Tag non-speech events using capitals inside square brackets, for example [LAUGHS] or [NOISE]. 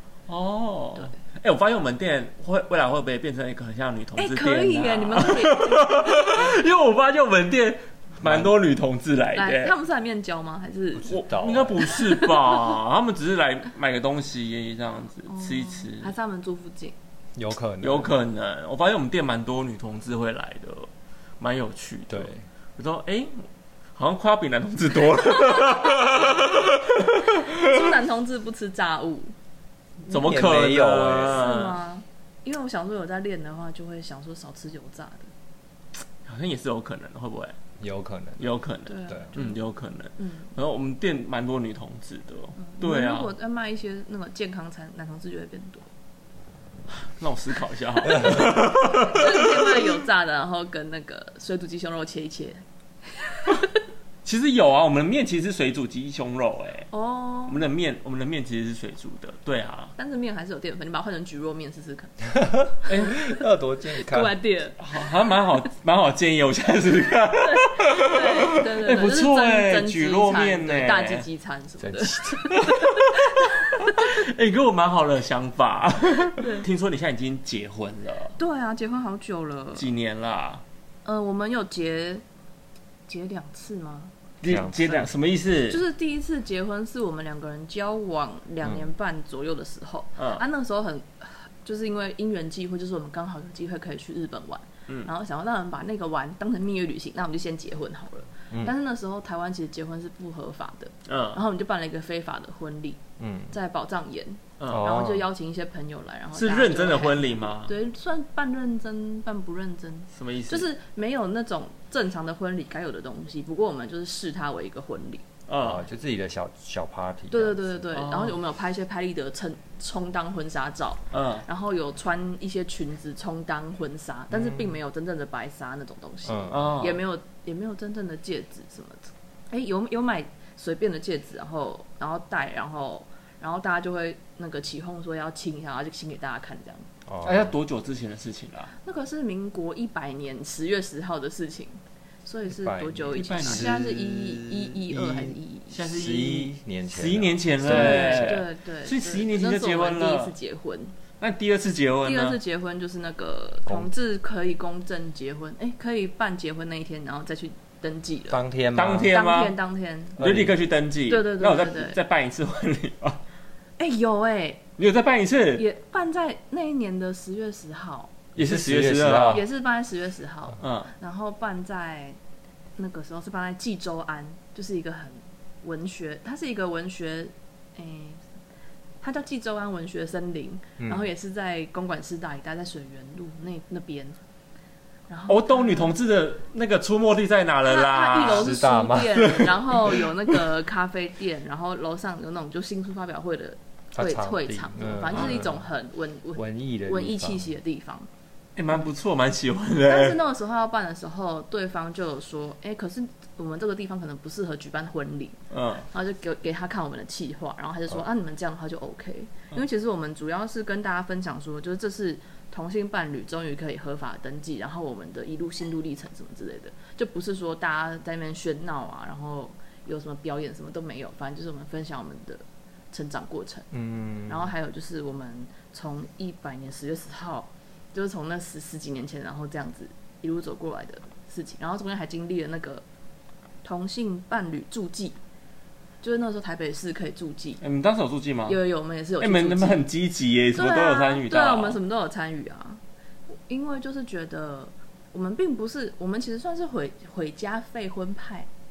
哦，嗯对哎、我发现我们店会未来会不会变成一个很像女同哎、志店、啊？可以耶，你们可以 [LAUGHS] 因为我发现我们店蛮多女同志来的、来，他们是来面交吗？还是我知道应该不是吧？ [LAUGHS] 他们只是来买个东西这样子，吃一吃，哦还是他们住附近？有可能，有可能。我发现我们店蛮多女同志会来的，蛮有趣的。对，我说哎、好像快要比男同志多了，是不是男同志不吃炸物？怎么可能？也没有是欸吗？因为我想说有在练的话，就会想说少吃油炸的。好像也是有可能，会不会？有可能，有可能，对啊，对，嗯，有可能。嗯，然后我们店蛮多女同志的，你对们啊如。果在卖一些那个健康餐，男同志就会变多。让我思考一下好了。就是你可以买油炸的，然后跟那个水煮鸡胸肉切一切。其实有啊，我们的面其实是水煮鸡胸肉、哎，哦我，们的面，我们的面其实是水煮的，对啊，但是面还是有淀粉，你把它换成焗肉面试 [LAUGHS] 试看。哎、要多健康 [LAUGHS] Good。idea。啊好好像蛮好，蛮好建议，我下次试试看。 [LAUGHS] 对对对，哎对不就是错蒸哎蒸焗鸡肉餐面对哎大鸡鸡餐什么的蒸。哎、给我蛮好的想法。听说你现在已经结婚了，对啊，结婚好久了。几年啦？呃，我们有结结两次吗？两两次结两什么意思？就是第一次结婚是我们两个人交往两年半左右的时候，嗯啊，那时候很就是因为因缘际会，就是我们刚好有机会可以去日本玩，嗯然后想要让人把那个玩当成蜜月旅行，那我们就先结婚好了。但是那时候台湾其实结婚是不合法的，然嗯后我们就办了一个非法的婚礼，嗯，在宝藏岩，嗯，哦然后就邀请一些朋友来，然后是大家就认真的婚礼吗？对，算半认真半不认真，什么意思？就是没有那种正常的婚礼该有的东西。不过我们就是视它为一个婚礼，啊，嗯，就自己的小小 party。对对对对对。哦然后我们有拍一些拍立得充充当婚纱照，嗯然后有穿一些裙子充当婚纱，但是嗯并没有真正的白纱那种东西，嗯，哦，也没有也没有真正的戒指什么的。哎，有有买随便的戒指，然后然后戴，然后然后大家就会那个起哄说要亲一下，然后就亲给大家看这样。哦哎，要多久之前的事情啦？那个是民国一百年十月十号的事情，所以是100多久以前啊？年现在是一一一二还是一一？现在是十一年前，十一年，前了，哎对对对，所以对11年前就结婚了那是我们第一次结婚，那第二次结婚第呢？哦二次结婚就是那个公同志可以公证结婚，哎，可以办结婚那一天，然后再去登记了。当天吗当天当吗？天当天，你就立刻去登记。对对对那我再对对对再办一次婚礼吧。哎有哎，你有再办一次？也办在那一年的十月十号，也是十是月10十月二12号。也是办在十月十号，嗯，然后办在那个时候是办在济州安，就是一个很文学，它是一个文学，诶、它叫济州安文学森林，嗯然后也是在公馆师大一带，在水源路那那边。然后我懂女同志的那个出没地在哪它了它一楼啦。是师大书吗 [LAUGHS] 店，然后有那个咖啡店，然后楼上有那种就新书发表会的它会场地会场，嗯反正就是一种很文文文艺的地文艺方气息的地方。也蛮不错，蛮喜欢但是的。那个时候要办的时候，对方就有说：“哎、可是我们这个地方可能不适合举办婚礼。嗯，”然后就给给他看我们的计划，然后他就说：“啊，你们这样的话就 OK。”因为其实我们主要是跟大家分享说，就是这是同性伴侣终于可以合法登记，然后我们的一路心路历程什么之类的，就不是说大家在那边喧闹啊，然后有什么表演什么都没有，反正就是我们分享我们的成长过程。嗯，然后还有就是我们从一百年十月十号，就是从那十十几年前，然后这样子一路走过来的事情，然后中间还经历了那个同性伴侣助记，就是那时候台北市可以助记，哎你们当时有住进吗？有有有，我们也是有哎，去你助记，们你们很积极耶，什么都有参与到。对啊，对啊，我们什么都有参与啊，因为就是觉得我们并不是，我们其实算是毁毁家废婚派，